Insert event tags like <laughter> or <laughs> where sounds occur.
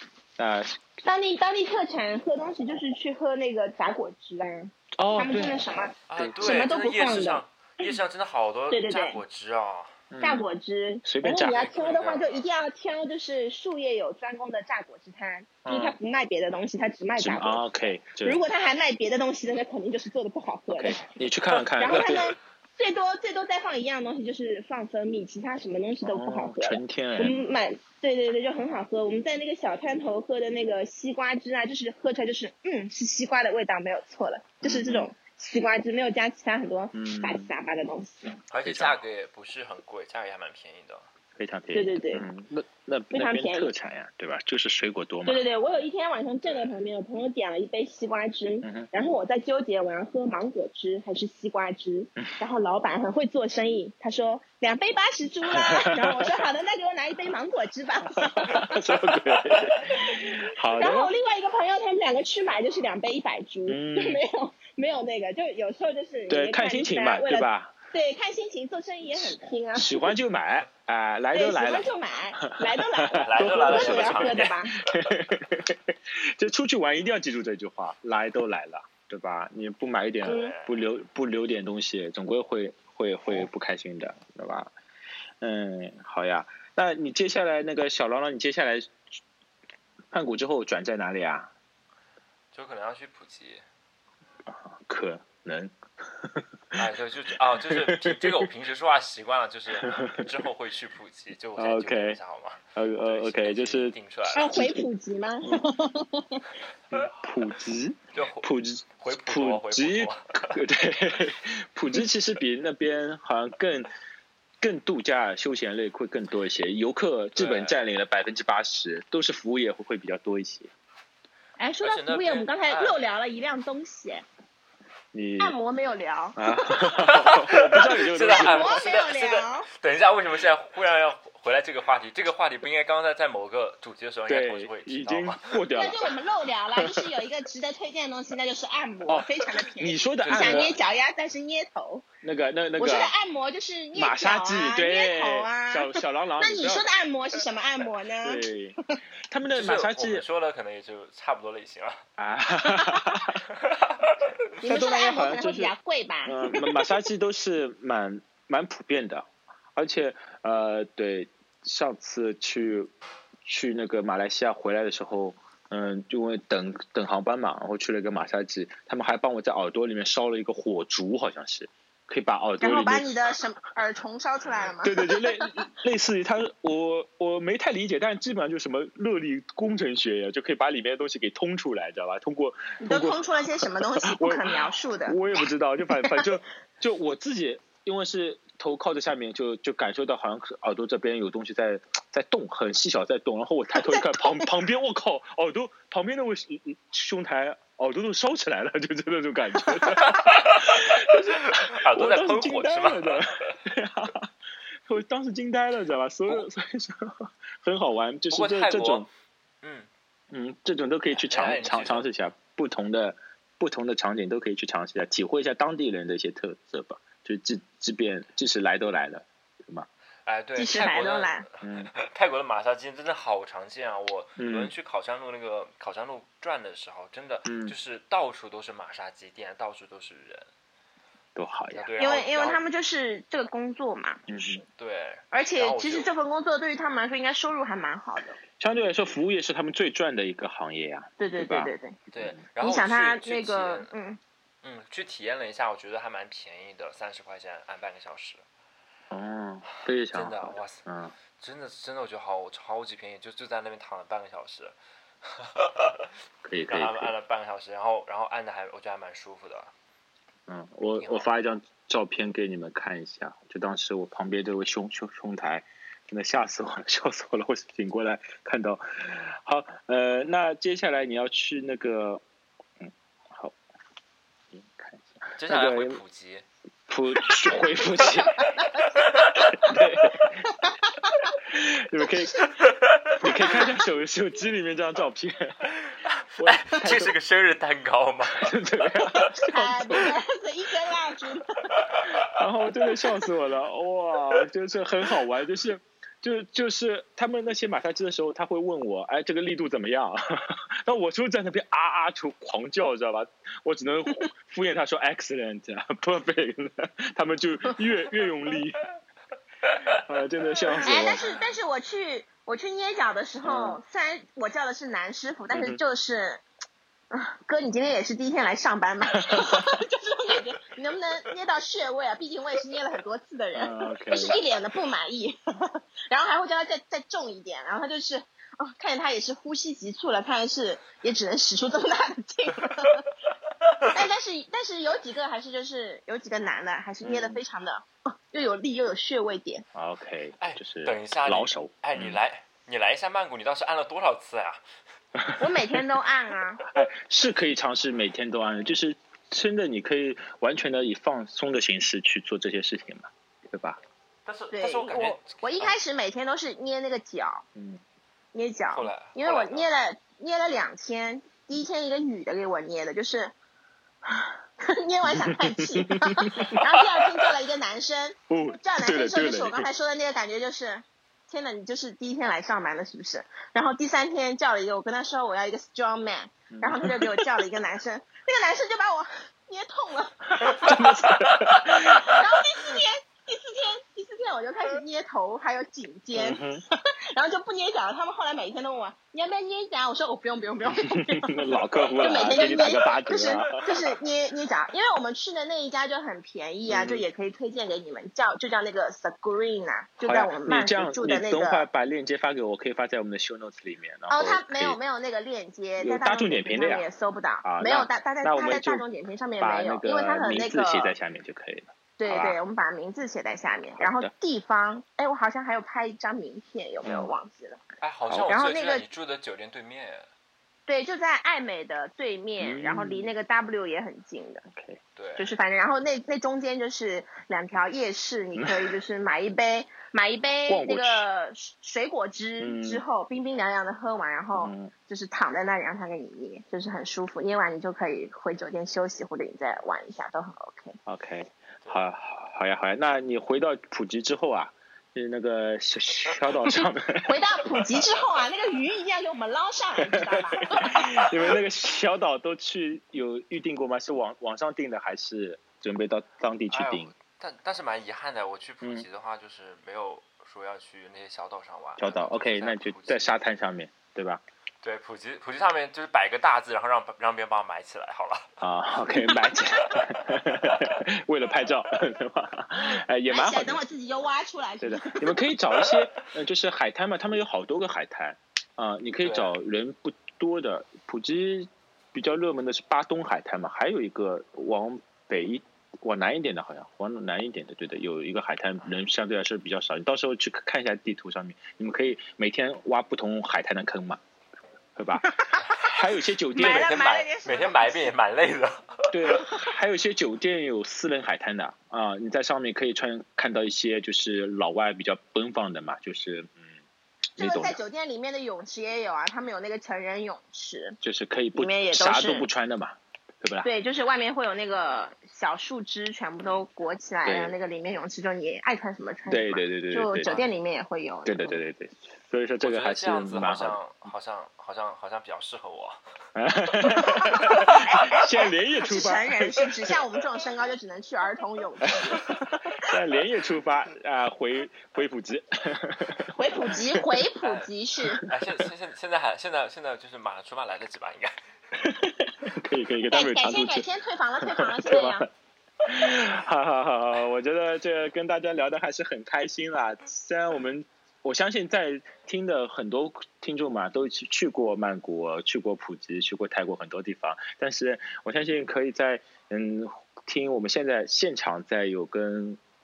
那当地当地特产喝东西就是去喝那个榨果汁啊，哦他，们真对的，什么啊对对，什么都真的不夜放市的上夜市上真的好多对对对榨果汁啊，嗯榨果汁，随然便后炸你，要挑的话，嗯就一定要挑就是术业有专攻的榨果汁摊，就是嗯他不卖别的东西，他只卖什榨么果汁。啊？OK，就如果他还卖别的东西，那肯定就是做的不好喝的 OK，。你去看看。然后他们最多最多再放一样东西，就是放蜂蜜，其他什么东西都不好哦喝了。纯天我然们。买，对对对，就很好喝。我们在那个小摊头喝的那个西瓜汁啊，就是喝出来就是，嗯，是西瓜的味道，没有错了，就是这种西瓜汁，没有加其他很多嗯杂七杂八的东西。而且非常价格也不是很贵，价格也还蛮便宜的。非常便宜。对对对嗯，那那非常那边便宜特产呀，对吧？就是水果多嘛。对对对，我有一天晚上站在旁边，我朋友点了一杯西瓜汁，嗯哼，然后我在纠结我要喝芒果汁还是西瓜汁，嗯然后老板很会做生意，他说两杯八十株啦， <laughs> 然后我说好的，那给我来一杯芒果汁吧。什么鬼？ <laughs> 好然后的，另外一个朋友他们两个去买就是两杯一百株，嗯就 <laughs> 没有没有那个，就有时候就是你对，也看看心情大嘛，家为对了？吧？对，看心情，做生意也很拼 <laughs> 啊。喜欢就买，啊，来对，都喜来了欢， <laughs> 就买，来都来了，来都来了喝是总个要常喝的态吧？就出去玩一定要记住这句话，来都来了，对吧？你不买一点嗯，不留不留点东西，总归会会会不开心的，对吧？嗯，好呀。那你接下来那个小郎朗，你接下来判谷之后转在哪里啊？就可能要去普及。可能哎，就就哦， <laughs> 就是平这个我平时说话习惯了，就是 <laughs> 之后会去普及，就我现在纠结一下好吗？呃对呃现在，OK，已经就是定出来要了，回普 <laughs> 及吗？嗯普及，就回普及，回普普陀回及普陀，对，普及其实比那边好像更 <laughs> 更度假休闲类会更多一些，游客基本对占领了百分之八十，都是服务业会会比较多一些。哎，说而且那到服务业，我们边刚才哎漏聊了一样东西，嗯你 <laughs> 按摩没有聊，啊，我不知道有这个东现在西按按摩摩现 <laughs> 在没有啊现在聊。等一下，为什么现在忽然要回来这个话题？这个话题不应该刚才在某个主题的时候应该同时对会，提已到经吗？过掉那了就。我们漏聊了，就是有一个值得推荐的东西，那就是按摩，哦非常的便宜。 <laughs> 你说的按摩想按摩捏，脚丫，但是捏头。那个那那我说个的按摩就是捏马脚杀鸡，啊，捏对头，啊。小小郎朗，那你知道说的按摩是什么按摩呢？对，啊他们就的是马杀我鸡们说的可能也就差不多类型了。 <laughs> 啊。你们说的按摩可能会比较贵吧？嗯，马马杀鸡都是蛮蛮普遍的，而且呃，对，上次去去那个马来西亚回来的时候，嗯，因为等等航班嘛，然后去了一个马杀鸡，他们还帮我在耳朵里面烧了一个火烛，好像是可以把耳朵然后里把面。你的什么耳虫烧出来了吗？对对，就类类似于他，我我没太理解，但是基本上就是什么热力工程学呀，就可以把里面的东西给通出来，知道吧？通过你都通出了些什么东西不可描述的？我也不知道，就反反正就我自己，因为是头靠在下面，就就感受到好像是耳朵这边有东西在在动，很细小在动。然后我抬头一看，旁旁边，我靠，耳朵旁边那位嗯嗯兄台耳朵都烧起来了，就就那种感觉，耳朵我在当喷时惊火呆是吗了，？对吧？对啊我当时惊呆了，知道吧？所以所以说很好玩，就不是过这泰这国种嗯，嗯，这种都可以去尝哎你尝去尝试一下，不同的不同的场景都可以去尝试一下，体会一下当地人的一些特色吧。就即即便即使来都来了，哎，对，即使泰来国都的 <laughs> 来，嗯泰国的马杀鸡真的好常见啊！我有嗯人去考山路那个考山路转的时候，真的嗯就是到处都是马杀鸡店，到处都是人。多好哎呀！对，啊因然为后因为然后他们就是这个工作嘛，嗯，对，而然后且我其实就这份工作对于他们来说应该收入还蛮好的。相对来说，服务业是他们最赚的一个行业哦呀、对对对对吧对对，对，嗯然后我你想他去去那体个验嗯，嗯，去体验了一下，我觉得还蛮便宜的，三十块钱按半个小时，哦，非真常的啊好，哇塞，嗯，真的真的我觉得好超级便宜，就就在那边躺了半个小时，可以可然以后按啊可按以，了半个小时，然后然后按的还我觉得还蛮舒服的，嗯，我挺好我发一张照片给你们看一下，就当时我旁边这位兄兄兄台，真的吓死我了， <laughs> 笑死我了，我醒过来看到，好，呃，那接下来你要去那个，嗯，好，你看一下，接下来那会个普及， <laughs> 普去回复器，对，你们可以，你可以看一下手手机里面这张照片，我哎这是个生日蛋糕吗？怎么样？ <laughs> 哎，别这一根蜡烛，然后真的笑死我了，哇，就是很好玩，就是。就就是他们那些马杀鸡的时候，他会问我，哎，这个力度怎么样？ <laughs> 那我就在那边啊啊就狂叫，知道吧？我只能敷 <laughs> 衍他说 excellent 啊 perfect，他们就越越用力。啊，真的笑死哎，但我。是但是我去我去捏脚的时候，虽然我叫的是男师傅，嗯但是哼就是，啊，哥，你今天也是第一天来上 <laughs> 班嘛，就是这种感觉，你能不能捏到穴位啊？毕竟我也是捏了很多次的人，啊，OK，哎就是一脸的不满意， <laughs> 然后还会叫他再再重一点，然后他就是。哦，看见他也是呼吸急促了，看来是也只能使出这么大的劲 <laughs> 了。但但是但是有几个还是就是有几个男的还是捏的嗯非常的、哦又有力又有穴位点，啊，OK，哎就是等一下你老手。嗯哎，你来，你来一下曼谷，你当时按了多少次啊呀、我每天都按 <laughs> 啊，哎，是可以尝试每天都按，就是真的你可以完全的以放松的形式去做这些事情嘛，对吧？但是，但对是我感觉我我一开始每天都是捏那个脚，嗯，捏后脚，来，因为后我来呢捏了捏了两天，第一天一个女的给我捏的，就是。 <laughs> 捏完想 <laughs> 叹气，然后第二天叫了一个男生，哦，叫男对了生说对就是我了刚，才说的那个感觉，就是天哪，你就是第一天来上班的是不是？然后第三天叫了一个，我跟他说我要一个 strong man，嗯然后他就给我叫了一个男生，那个男生就把我捏痛了，然后第四天，第四天，第四天我就开始捏头，还有颈嗯 <laughs> 肩，哼然后就不捏脚了。他们后来每一天都问我，你要不要捏脚？我说我不用不用不用，不用那老客户就每了，啊天给你就打个八捏，折就是啊。就是捏捏脚，因为我们去的那一家就很便宜啊，嗯就也可以推荐给你们，叫就叫那个 Sagrina，就好在呀我们你曼这样谷，住的你那等会儿个。把链接发给我，可以发在我们的 show notes 里面。然后哦，他没有可没有那个链接，有在大众众点评评的上呀面也搜不到啊，没有那大他在那我他们在大就众点评上以面把没那有，因为他个很那名字个写在下面就可以了。对好吧对，我们把名字写在下面，好的然后地方，哎，我好像还有拍一张名片，有没有嗯忘记了？哎，好像好我哦然后记得那就在个你住的酒店对面，对，就在爱美的对面，嗯然后离那个 W 也很近的， OK，对，就是反正，然后那那中间就是两条夜市，你可以就是买一杯买一杯逛过去那个水果汁嗯之后，冰冰凉凉的喝完，然后嗯，就是躺在那里让它给你捏，就是很舒服，捏完你就可以回酒店休息，或者你再玩一下都很 OK。 OK，好，好好呀，好呀。那你回到普吉之后啊，就是那个小小岛上 <laughs> 面，回到普吉之后啊，那个鱼一定要给我们捞上来，你知道吧？你们那个小岛都去有预定过吗？是网网上订的，还是准备到当地去哎订？但但是蛮遗憾的，我去普嗯吉的话，就是没有说要去那些小岛上玩。小岛就是，OK，那就普吉在沙。滩上面，对吧？对，普吉普吉上面就是摆个大字，然后让让别人帮我埋起来好了。啊，OK，买 <laughs> 起来，为了拍照，对吧？哎，也蛮而好且的等。我自己又挖出来。对的，你们可以找一些，呃，就是海滩嘛，他们有好多个海滩，啊、你可以对找人不多的。普吉比较热门的是巴东海滩嘛，还有一个往北一往南一点的，好像往南一点的，对的，有一个海滩人相对来说比较少。你到时候去看一下地图上面，你们可以每天挖不同海滩的坑嘛，对吧？ <laughs> 还有一些酒店买每了天埋埋了点什每么天埋一遍也蛮累的。对，啊还有一些酒店有私人海滩的啊、你在上面可以穿看到一些就是老外比较奔放的嘛，就是嗯，这你个懂在的，酒店里面的泳池也有啊，他们有那个成人泳池，就是可以不里面也都啥是都不穿的嘛，对不啦？对，就是外面会有那个小树枝全部都裹起来，对然后那个里面泳池就你爱穿什么穿什对么。对对对就对酒对，店里面也会有。对对对。对对，所以说 <laughs> 这我个觉得还是这样子好蛮好的。像好像好像好像比较适合我。 <laughs> <laughs> 现在连夜出是发，成人是指像我们这种身高就只能去儿童泳 <laughs> 池，现在连夜出发啊、回回普吉。 <laughs> 回普吉回普吉市。哎，现现现现在还现在现在就是马上出发来得及吧？应该。可以可以，给他改们有改长途天改去。天退房了 <laughs> 退房了，现在对呀吧。？ <laughs> 好好好好，我觉得这跟大家聊的还是很开心啦。虽然我们，我相信在听的很多听众嘛，都去去过曼谷、去过普吉、去过泰国很多地方，但是我相信可以在嗯听我们现在现场在有跟